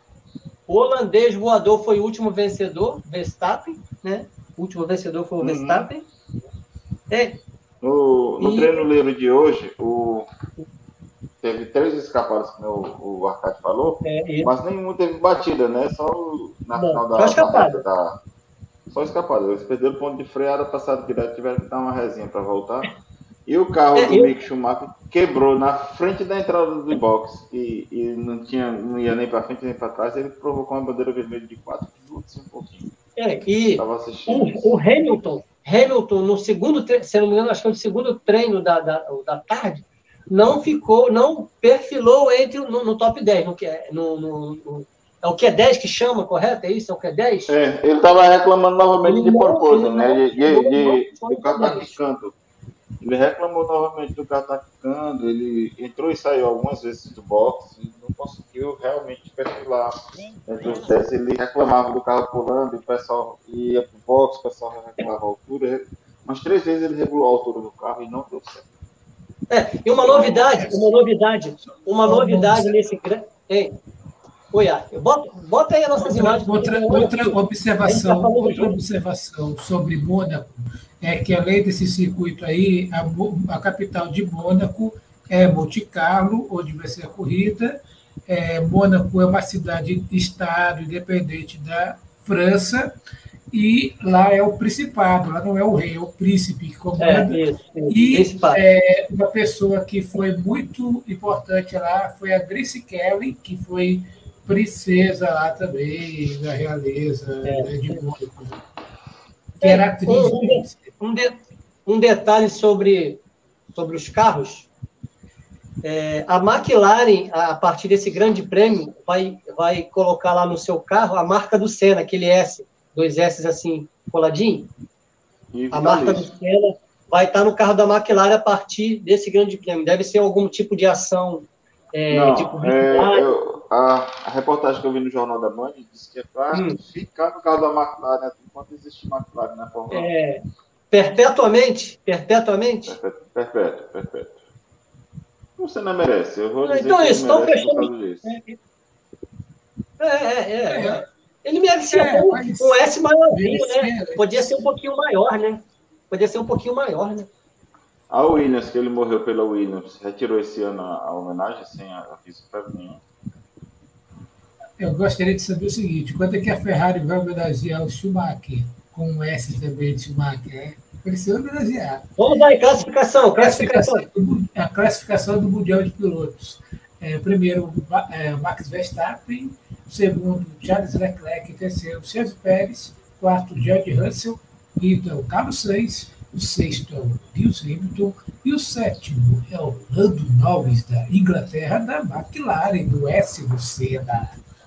O holandês voador foi o último vencedor, Verstappen, né? O último vencedor foi o Uhum. Verstappen. É, No, no E- treino livre de hoje, o, teve três escapadas, como o, o Arcade falou, é, e- mas nenhum teve batida, né? Só o- na Não, final da, só escapada. da, da- Só escapada. Eles perderam o ponto de freada, passaram direto, tiveram que dar uma resinha para voltar. E o carro É, do eu- Mick Schumacher quebrou na frente da entrada do box e, e não, tinha, não ia nem para frente nem para trás. Ele provocou uma bandeira vermelha de 4 minutos e um pouquinho. É, e o, o Hamilton, Hamilton, no segundo, tre- se não me engano, acho que no segundo treino da, da, da tarde, não ficou, não perfilou entre no, no top 10, no que é, no, no- no- é o que é 10 que chama, correto? É isso? É o que é 10? É, ele estava reclamando novamente de Ele porpoise, né? De, de, ele de, não- do carro tá quicando. Ele reclamou novamente do carro tá quicando, ele entrou e saiu algumas vezes do box e não conseguiu realmente perfilar entre os 10. Ele reclamava do carro pulando e o pessoal ia pro box, o pessoal reclamava a altura. Mas três vezes ele regulou a altura do carro e não deu certo. É, e uma novidade, uma novidade, uma novidade nesse grande. Oi, Arthur, bota, bota aí as nossas Outra, imagens. outra, outra observação, tá outra observação sobre Mônaco é que além desse circuito aí, a, a capital de Mônaco é Monte Carlo, onde vai ser a corrida. É, Mônaco é uma cidade-estado independente da França e lá é o principado, lá não é o rei, é o príncipe que comanda. É, isso, isso, E é, uma pessoa que foi muito importante lá foi a Grace Kelly, que foi princesa lá também, da realeza É. né, de Mônaco. Que era atriz. Um, um- de- um detalhe sobre, sobre os carros. É, a McLaren, a partir desse grande prêmio, vai, vai colocar lá no seu carro a marca do Senna, aquele S, dois S assim, coladinho. A marca do. Senna vai estar no carro da McLaren a partir desse grande prêmio. Deve ser algum tipo de ação é, Não, de é, publicidade. eu- a, a reportagem que eu vi no Jornal da Band disse que é para Hum. ficar no carro da McLaren enquanto existe McLaren na Fórmula 1. É, perpetuamente? Perpetuamente? Perpétuo, perpétuo. Você não merece. Eu vou Ah, dizer então que é isso, ele então causa disso. É, é, é. é. Ele merecia É, um, um S maiorzinho, né? Podia ser um pouquinho maior, né? Podia ser um pouquinho maior, né? A Williams, que ele morreu pela Williams, retirou esse ano a, a homenagem sem aviso prévio nenhum. Eu gostaria de saber o seguinte: quando é que a Ferrari vai homenagear o Schumacher? Com um S também de Schumacher, né? Precisa homenagear. Vamos lá classificação, classificação. A classificação do Mundial de Pilotos. É, primeiro, é, Max Verstappen. Segundo, Charles Leclerc. Terceiro, Sérgio Pérez. Quarto, George Russell. Quinto é o Carlos Sainz. O sexto é o Lewis Hamilton. E o sétimo é o Lando Norris, da Inglaterra, da McLaren, do S do Senna.